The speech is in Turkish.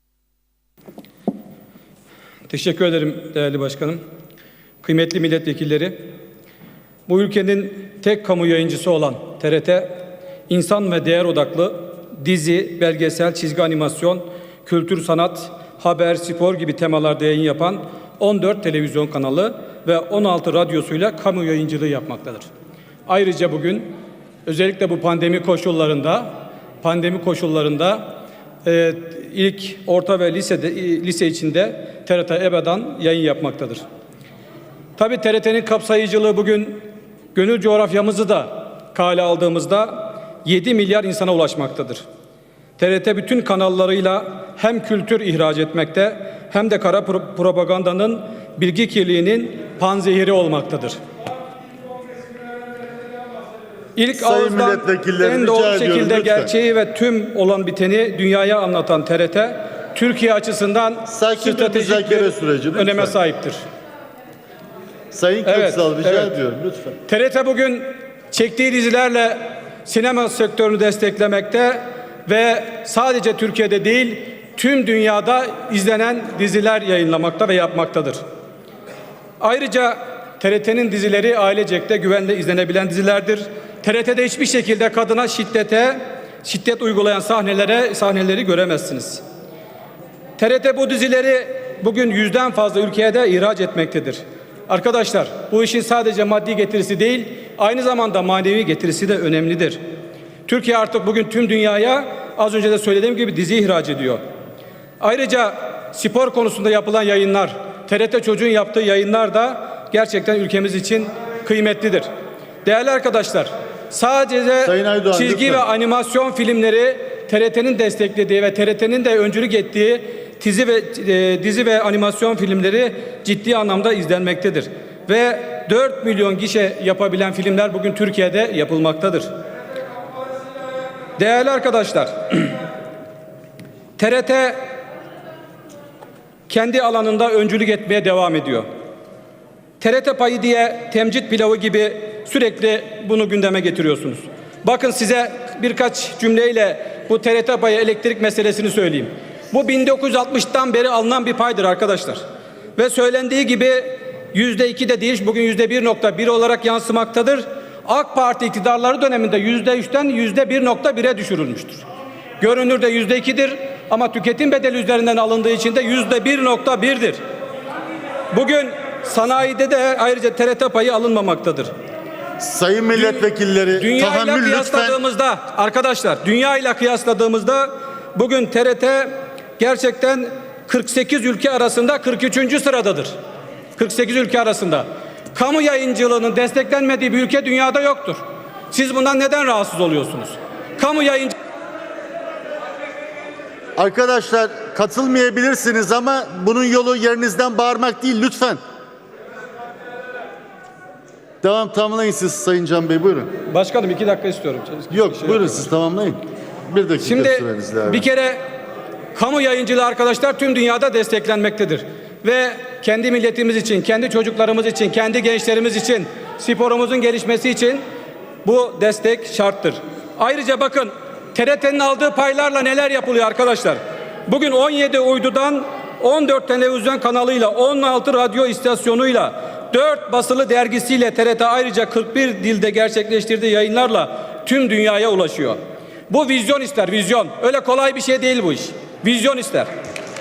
Teşekkür ederim değerli başkanım. Kıymetli milletvekilleri, bu ülkenin tek kamu yayıncısı olan TRT, insan ve değer odaklı dizi, belgesel, çizgi animasyon, kültür, sanat, haber, spor gibi temalarda yayın yapan 14 televizyon kanalı ve 16 radyosuyla kamu yayıncılığı yapmaktadır. Ayrıca bugün özellikle bu pandemi koşullarında pandemi koşullarında e, ilk orta ve lisede lise içinde TRT EBA'dan yayın yapmaktadır. Tabi TRT'nin kapsayıcılığı bugün gönül coğrafyamızı da kale aldığımızda 7 milyar insana ulaşmaktadır. TRT bütün kanallarıyla hem kültür ihraç etmekte hem de kara pro- propagandanın bilgi kirliliğinin panzehiri olmaktadır. İlk Sayın ağızdan en doğru şekilde lütfen. gerçeği ve tüm olan biteni dünyaya anlatan TRT, Türkiye açısından Sakin stratejik bir süreci, lütfen. öneme sahiptir. Sayın Evet, Köksal rica evet. ediyorum lütfen. TRT bugün çektiği dizilerle sinema sektörünü desteklemekte ve sadece Türkiye'de değil tüm dünyada izlenen diziler yayınlamakta ve yapmaktadır. Ayrıca TRT'nin dizileri ailecekte güvenle izlenebilen dizilerdir. TRT'de hiçbir şekilde kadına şiddete, şiddet uygulayan sahnelere sahneleri göremezsiniz. TRT bu dizileri bugün yüzden fazla ülkeye de ihraç etmektedir. Arkadaşlar bu işin sadece maddi getirisi değil aynı zamanda manevi getirisi de önemlidir. Türkiye artık bugün tüm dünyaya az önce de söylediğim gibi dizi ihraç ediyor. Ayrıca spor konusunda yapılan yayınlar, TRT Çocuğun yaptığı yayınlar da gerçekten ülkemiz için kıymetlidir. Değerli arkadaşlar, sadece Aydoğan, çizgi lütfen. ve animasyon filmleri TRT'nin desteklediği ve TRT'nin de öncülük ettiği dizi ve e, dizi ve animasyon filmleri ciddi anlamda izlenmektedir. Ve 4 milyon gişe yapabilen filmler bugün Türkiye'de yapılmaktadır. Değerli arkadaşlar, TRT kendi alanında öncülük etmeye devam ediyor. TRT payı diye temcit pilavı gibi sürekli bunu gündeme getiriyorsunuz. Bakın size birkaç cümleyle bu TRT payı elektrik meselesini söyleyeyim. Bu 1960'tan beri alınan bir paydır arkadaşlar. Ve söylendiği gibi yüzde iki de değil bugün yüzde 1.1 olarak yansımaktadır. AK Parti iktidarları döneminde yüzde üçten yüzde 1.1'e düşürülmüştür. Görünürde yüzde ikidir ama tüketim bedeli üzerinden alındığı için de yüzde 1.1'dir. Bugün sanayide de ayrıca TRT payı alınmamaktadır. Sayın milletvekilleri Dünya ile tahammül lütfen. kıyasladığımızda arkadaşlar dünya ile kıyasladığımızda bugün TRT gerçekten 48 ülke arasında 43. sıradadır. 48 ülke arasında. Kamu yayıncılığının desteklenmediği bir ülke dünyada yoktur. Siz bundan neden rahatsız oluyorsunuz? Kamu yayıncı Arkadaşlar katılmayabilirsiniz ama bunun yolu yerinizden bağırmak değil lütfen. Devam tamamlayın siz Sayın Can Bey buyurun. Başkanım iki dakika istiyorum. Yok Şey buyurun siz tamamlayın. Bir dakika Şimdi süreniz bir kere kamu yayıncılığı arkadaşlar tüm dünyada desteklenmektedir. Ve kendi milletimiz için, kendi çocuklarımız için, kendi gençlerimiz için, sporumuzun gelişmesi için bu destek şarttır. Ayrıca bakın TRT'nin aldığı paylarla neler yapılıyor arkadaşlar. Bugün 17 uydudan 14 televizyon kanalıyla, 16 radyo istasyonuyla, 4 basılı dergisiyle TRT ayrıca 41 dilde gerçekleştirdiği yayınlarla tüm dünyaya ulaşıyor. Bu vizyon ister, vizyon. Öyle kolay bir şey değil bu iş. Vizyon ister.